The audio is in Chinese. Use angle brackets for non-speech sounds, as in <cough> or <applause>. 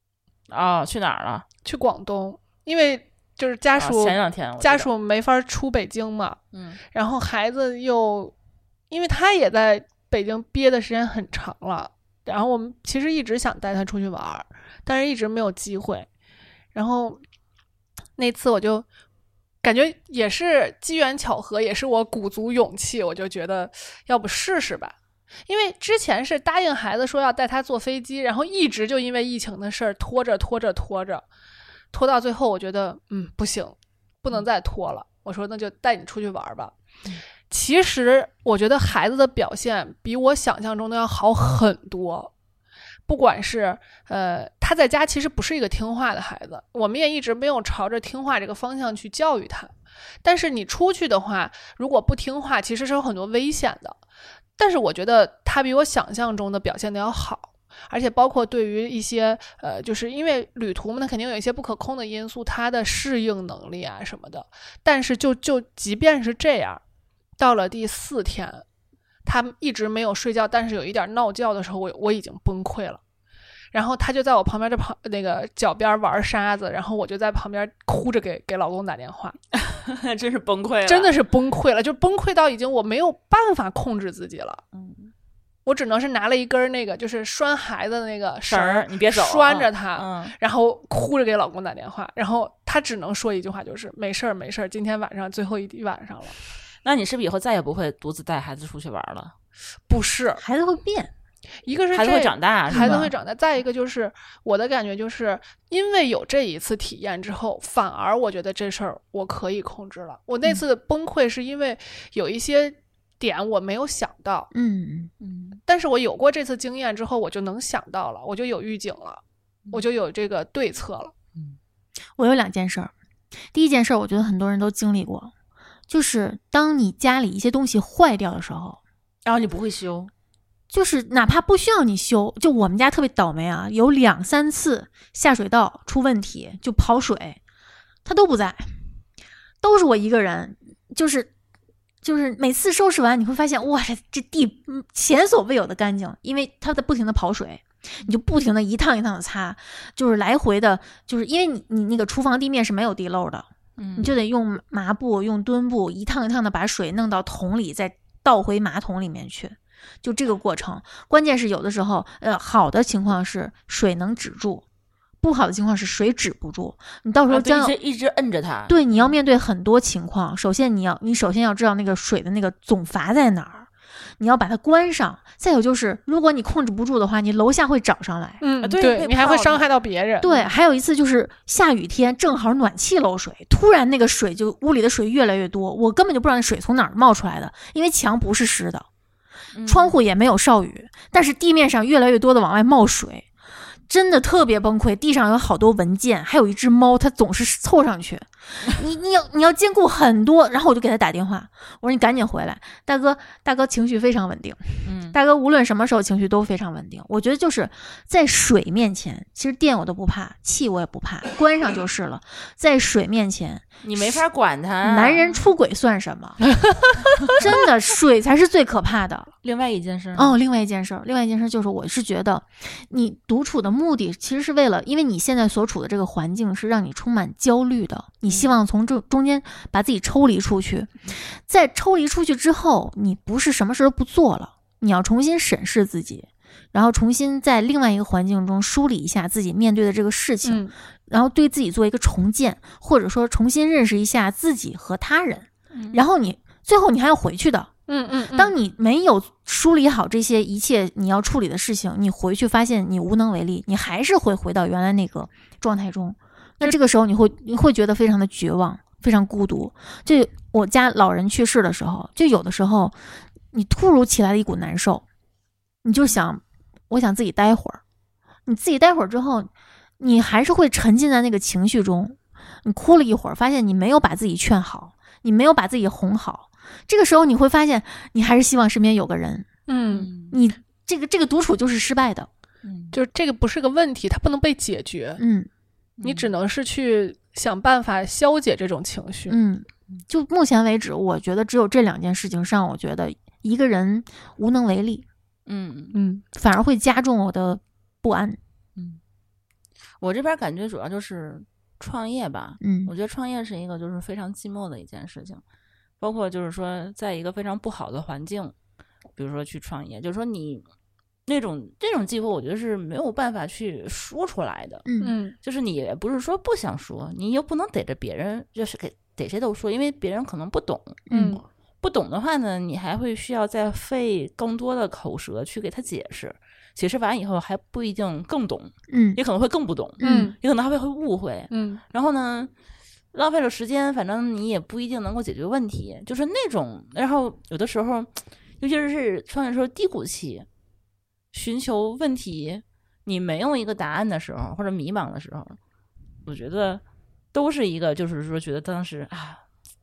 啊、去哪儿了？去广东，因为就是家家属、前两天啊我知家道，属没法出北京嘛，嗯 <laughs> 然后孩子又，因为他也在北京憋的时间很长了，然后我们其实一直想带他出去玩儿，但是一直没有机会。然后那次我就感觉也是机缘巧合，也是我鼓足勇气，我就觉得要不试试吧。因为之前是答应孩子说要带他坐飞机，然后一直就因为疫情的事儿拖着拖着拖着，拖到最后我觉得嗯不行，不能再拖了。我说那就带你出去玩儿吧。其实我觉得孩子的表现比我想象中的要好很多，不管是呃他在家其实不是一个听话的孩子，我们也一直没有朝着听话这个方向去教育他。但是你出去的话，如果不听话，其实是有很多危险的。但是我觉得他比我想象中的表现的要好。而且包括对于一些呃，就是因为旅途嘛，它肯定有一些不可控的因素，他的适应能力啊什么的。但是就就即便是这样，到了第四天，他一直没有睡觉，但是有一点闹觉的时候，我我已经崩溃了。然后他就在我旁边这旁那个脚边玩沙子，然后我就在旁边哭着给给老公打电话，真是崩溃了，真的是崩溃了，就崩溃到已经我没有办法控制自己了，嗯我只能是拿了一根儿那个就是拴孩子的那个绳儿儿，你别走啊，拴着他，嗯，然后哭着给老公打电话，然后他只能说一句话，就是没事儿没事儿，今天晚上最后一一晚上了，那你是不是以后再也不会独自带孩子出去玩了？不是，孩子会变，一个是孩子会这长大，是孩子吧会长大。再一个就是我的感觉就是，因为有这一次体验之后，反而我觉得这事儿我可以控制了。我那次崩溃是因为有一些点我没有想到，嗯，嗯但是我有过这次经验之后，我就能想到了，我就有预警了，我就有这个对策了。我有两件事儿。第一件事儿，我觉得很多人都经历过，就是当你家里一些东西坏掉的时候，然后你不会修，就是哪怕不需要你修，就我们家特别倒霉啊，有两三次下水道出问题就跑水，他都不在，都是我一个人，就是就是每次收拾完，你会发现，哇塞，这地嗯前所未有的干净，因为它在不停的跑水，你就不停的一趟一趟的擦，就是来回的，就是因为你你那个厨房地面是没有地漏的，嗯，你就得用麻布、用墩布一趟一趟的把水弄到桶里，再倒回马桶里面去。就这个过程，关键是有的时候，呃，好的情况是水能止住，不好的情况是水止不住。你到啊时候对将、一直一直摁着它，对，你要面对很多情况。首先，你要你首先要知道那个水的那个总阀在哪儿，你要把它关上。再有就是，如果你控制不住的话，你楼下会找上来。嗯啊对对被你还会泡伤着害到别人。对，还有一次就是下雨天，正好暖气漏水，突然那个水就屋里的水越来越多，我根本就不知道那水从哪儿冒出来的，因为墙不是湿的，嗯窗户也没有少雨，但是地面上越来越多的往外冒水，真的特别崩溃。地上有好多文件，还有一只猫，它总是凑上去。你你要你要兼顾很多，然后我就给他打电话，我说你赶紧回来，大哥大哥情绪非常稳定，嗯大哥无论什么时候情绪都非常稳定。我觉得就是在水面前，其实电我都不怕，气我也不怕，关上就是了。在水面前，你没法管它。男人出轨算什么？ <laughs> 真的，水才是最可怕的。另外一件事呢，哦，另外一件事儿，另外一件事儿就是，我是觉得你独处的目的其实是为了，因为你现在所处的这个环境是让你充满焦虑的，你希望从这中间把自己抽离出去。在抽离出去之后，你不是什么事儿都不做了，你要重新审视自己，然后重新在另外一个环境中梳理一下自己面对的这个事情，嗯，然后对自己做一个重建，或者说重新认识一下自己和他人，然后你最后你还要回去的。嗯嗯嗯，当你没有梳理好这些一切你要处理的事情，你回去发现你无能为力，你还是会回到原来那个状态中。那这个时候你会你会觉得非常的绝望，非常孤独。就我家老人去世的时候，就有的时候你突如其来的一股难受，你就想我想自己待会儿，你自己待会儿之后，你还是会沉浸在那个情绪中。你哭了一会儿，发现你没有把自己劝好，你没有把自己哄好。这个时候你会发现，你还是希望身边有个人。嗯，嗯你这个这个独处就是失败的，嗯，就是这个不是个问题，它不能被解决，嗯你只能是去想办法消解这种情绪。嗯。就目前为止，我觉得只有这两件事情上，我觉得一个人无能为力，嗯嗯，嗯反而会加重我的不安。我这边感觉主要就是创业吧，嗯我觉得创业是一个就是非常寂寞的一件事情，包括就是说，在一个非常不好的环境，比如说去创业，就是说你那种这种寂寞，我觉得是没有办法去说出来的。嗯嗯就是你也不是说不想说，你又不能逮着别人，就是给逮谁都说，因为别人可能不懂。嗯嗯不懂的话呢，你还会需要再费更多的口舌去给他解释，解释完以后还不一定更懂，嗯也可能会更不懂，嗯也可能还会会误会。嗯然后呢，浪费了时间，反正你也不一定能够解决问题，就是那种。然后有的时候，尤其是创业时候低谷期，寻求问题，你没有一个答案的时候，或者迷茫的时候，我觉得都是一个，就是说觉得当时啊，